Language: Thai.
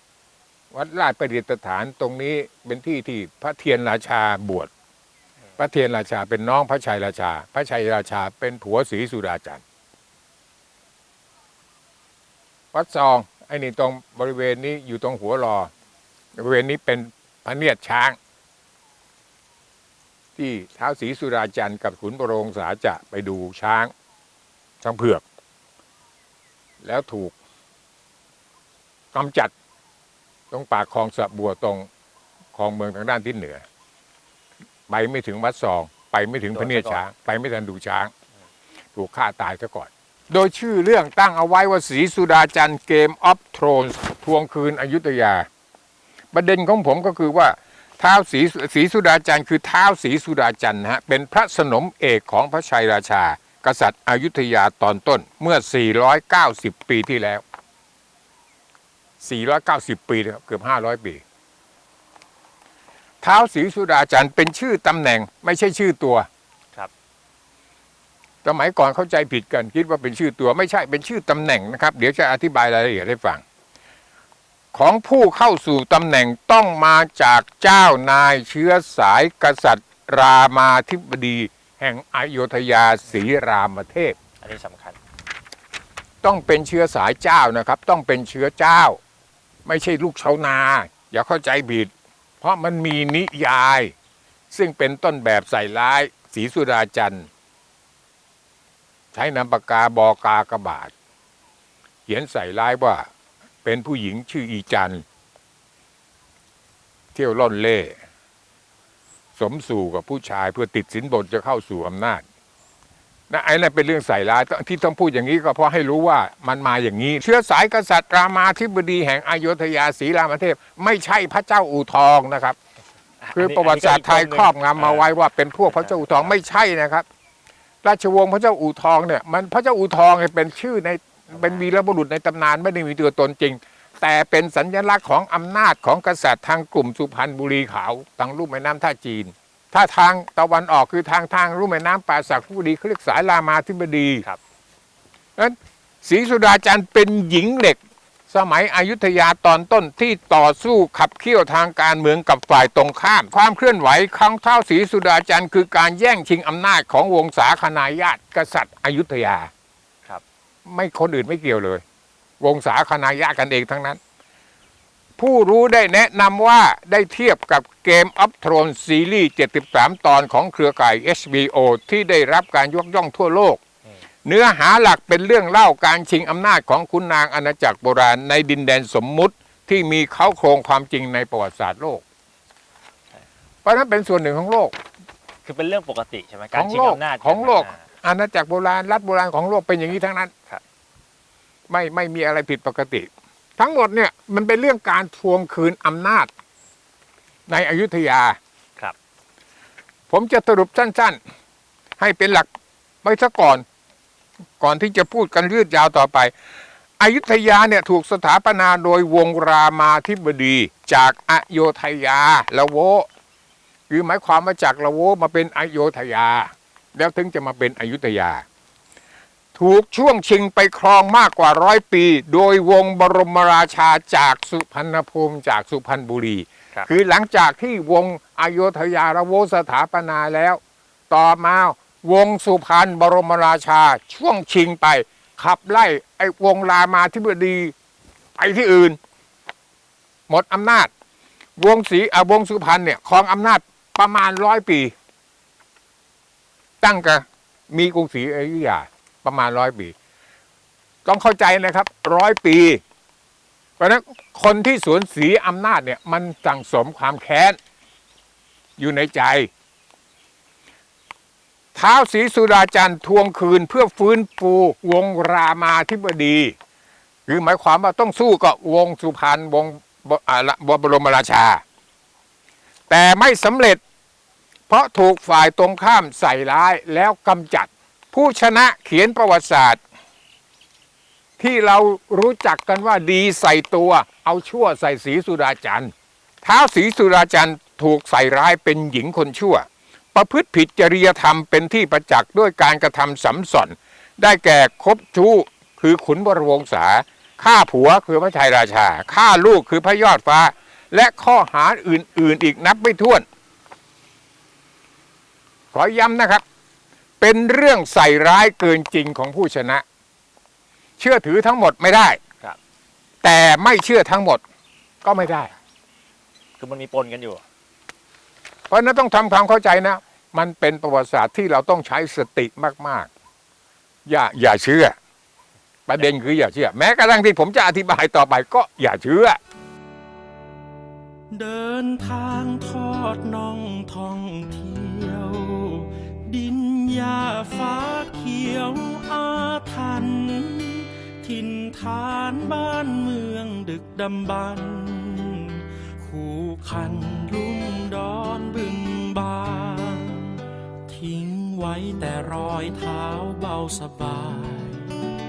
วัดราชประดิษฐานตรงนี้เป็นที่ที่พระเทียนราชาบวชพระเทียนราชาเป็นน้องพระชัยราชา พระชัยราชาเป็นผัวศรีสุดาจันทร์วัดซองไอ้นี่ตรงบริเวณนี้อยู่ตรงหัวรอบริเวณนี้เป็นพระเนียดช้าง ที่เท้าวศรีสุดาจันทร์กับขุนบรงษาจะไปดูช้างช้างเผือก แล้วถูกกำจัด ตรงปากคลองสระบัวตรงคลองเมืองทางด้านทิศเหนือ ไปไม่ถึงวัดซอง ไปไม่ถึงพระเนียดช้าง ไปไม่ทันดูช้าง ถูถูกฆ่าตายซะก่อน โดยชื่อเรื่องตั้งเอาไว้ว่าศรีสุดาจันทร์เกมออฟทรอนทวงคืนอยุธยา ประเด็นของผมก็คือว่าท้าวศรีศรีสุดาจันทร์คือท้าวศรีสุดาจันทร์นะฮะเป็นพระสนมเอกของพระชัยราชา กษัตริย์อยุธยาตอนต้นเมื่อ 490 ปีที่แล้ว 490 ปีนะครับเกือบ 500 ปีท้าวศรีสุดาจันทร์เป็นชื่อตำแหน่งไม่ใช่ชื่อตัวครับสมัยก่อนเข้าใจผิดกัน คิดว่าเป็นชื่อตัวไม่ใช่เป็นชื่อตำแหน่งนะครับ เดี๋ยวจะอธิบายรายละเอียดให้ฟัง ของผู้เข้าสู่ตำแหน่งต้องมาจากเจ้านายเชื้อสายกษัตริย์ รามาธิบดี แห่งอโยธยาศรีรามเทพ อันนี้สำคัญ ต้องเป็นเชื้อสายเจ้านะครับ ต้องเป็นเชื้อเจ้า ไม่ใช่ลูกชาวนา อย่าเข้าใจผิด เพราะมันมีนิยาย ซึ่งเป็นต้นแบบใส่ร้ายศรีสุดาจันทร์ใช้นามปากกาบอกากระบาทเขียนใส่ร้ายว่า เป็นผู้หญิงชื่ออีจันเที่ยวล่อนเล่ สมสู่กับผู้ชายเพื่อติดสินบนจะเข้าสู่อำนาจ นะไอ้นั่นเป็นเรื่องใส่ร้ายที่ต้องพูดอย่างนี้ก็เพราะให้รู้ว่ามันมาอย่างนี้ เชื้อสายกษัตริย์รามาธิบดีแห่งอโยธยาศรีรามเทพ ไม่ใช่พระเจ้าอู่ทองนะครับ คือประวัติศาสตร์ไทยครอบงำมาไว้ว่าเป็นพวกพระเจ้าอู่ทองไม่ใช่นะครับ ราชวงศ์พระเจ้าอู่ทองเนี่ยมันพระเจ้าอู่ทองเนี่ยเป็นชื่อในเป็นวีรบุรุษในตำนานไม่ได้มีตัวตนจริง แต่เป็นสัญลักษณ์ของอำนาจของกษัตริย์ทางกลุ่มสุพรรณบุรีขาวทางลุ่มแม่น้ำท่าจีน ถ้าทางตะวันออกคือทางทางรุ่มแม่น้ำป่าสักผู้ดีเขาเรียกสายรามาธิบดีครับนั้นศรีสุดาจันทร์เป็นหญิงเหล็ก สมัยอยุธยาตอนต้นที่ต่อสู้ขับเคี่ยวทางการเมืองกับฝ่ายตรงข้าม ความเคลื่อนไหวของเท้าศรีสุดาจันทร์คือการแย่งชิงอำนาจของวงศาคณาญาติกษัตริย์อยุธยาครับ ไม่คนอื่นไม่เกี่ยวเลย วงศาคณาญาติกันเองทั้งนั้น ผู้รู้ได้แนะนำว่าได้เทียบกับเกมอ f ฟ r o ร e ซีรีส์ 73 ตอนของเครือข่าย HBO ที่ได้รับการยกย่องทั่วโลก เนื้อหาหลักเป็นเรื่องเล่าการชิงอำนาจของคุณนางอาณาจักรโบราณในดินแดนสมมุติที่มีเขาโครงความจริงในประวัติศาสตร์โลก เพราะฉะนั้นเป็นส่วนหนึ่งของโลก คือเป็นเรื่องปกติใช่ไหมขการองชิงโลกอำนาจของโลกอ่าอาณาจักรโบราณรัฐโบราณของโลกเป็นอย่างนี้ทั้งนั้นครับไม่ไม่มีอะไรผิดปกติ ทั้งหมดเนี่ยมันเป็นเรื่องการทวงคืนอำนาจในอยุธยาครับ ผมจะสรุปสั้น ๆ ให้เป็นหลักไว้ซะก่อน ก่อนที่จะพูดกันยืดยาวต่อไป อยุธยาเนี่ยถูกสถาปนาโดยวงรามาธิบดีจากอโยธยาละโวคือหมายความมาจากละโวมาเป็นอโยธยา แล้วถึงจะมาเป็นอยุธยา ถูกช่วงชิงไปครองมากกว่าร้อยปี โดยวงบรมราชาจากสุพรรณภูมิจากสุพรรณบุรี ครับ คือหลังจากที่วงอโยธยาระโวสถาปนาแล้ว ต่อมาวงสุพรรณบรมราชาช่วงชิงไป ขับไล่ไอ้วงรามาธิบดีไปที่อื่น หมดอำนาจ วงศรีอะวงสุพรรณเนี่ยครองอำนาจประมาณร้อยปี ตั้งแต่มีกรุงศรีอยุธยา ประมาณร้อยปี ต้องเข้าใจนะครับร้อยปี เพราะนั้นคนที่สวนสีอำนาจเนี่ยมันสั่งสมความแค้น อยู่ในใจท้าวศรีสุดาจันทร์ทวงคืนเพื่อฟื้นฟูวงรามาธิบดี คือหมายความว่าต้องสู้กับวงสุพรรณวงบบรมราชา แต่ไม่สำเร็จ เพราะถูกฝ่ายตรงข้ามใส่ร้ายแล้วกำจัด ผู้ชนะเขียนประวัติศาสตร์ ที่เรารู้จักกันว่าดีใส่ตัว เอาชั่วใส่สีสุดาจันทร์เท้าวสีสุดาจันทร์ถูกใส่ร้ายเป็นหญิงคนชั่ว ประพฤติผิดจริยธรรมเป็นที่ประจักษ์ด้วยการกระทำสำส่อนได้แก่คบชู้คือขุนบรวงศาฆ่าผัวคือพระชัยราชาฆ่าลูกคือพระยอดฟ้า และข้อหาอื่นๆอีกนับไม่ถ้วน ขอย้ำนะครับ เป็นเรื่องใส่ร้ายเกินจริงของผู้ชนะ เชื่อถือทั้งหมดไม่ได้ครับ แต่ไม่เชื่อทั้งหมดก็ไม่ได้ คือมันมีปนกันอยู่ เพราะฉะนั้นต้องทำความเข้าใจนะ มันเป็นประวัติศาสตร์ที่เราต้องใช้สติมากๆ อย่าอย่าเชื่อ ประเด็นคืออย่าเชื่อ แม้กระทั่งที่ผมจะอธิบายต่อไปก็อย่าเชื่อ เดินทางทอดน่องท่องเที่ยวดิน หญ้าฟ้าเขียวอาถรรพ์ถิ่นฐานบ้านเมืองดึกดำบรรคู่คันลุ่มดอนบึงบานทิ้งไว้แต่รอยเท้าเบาสบาย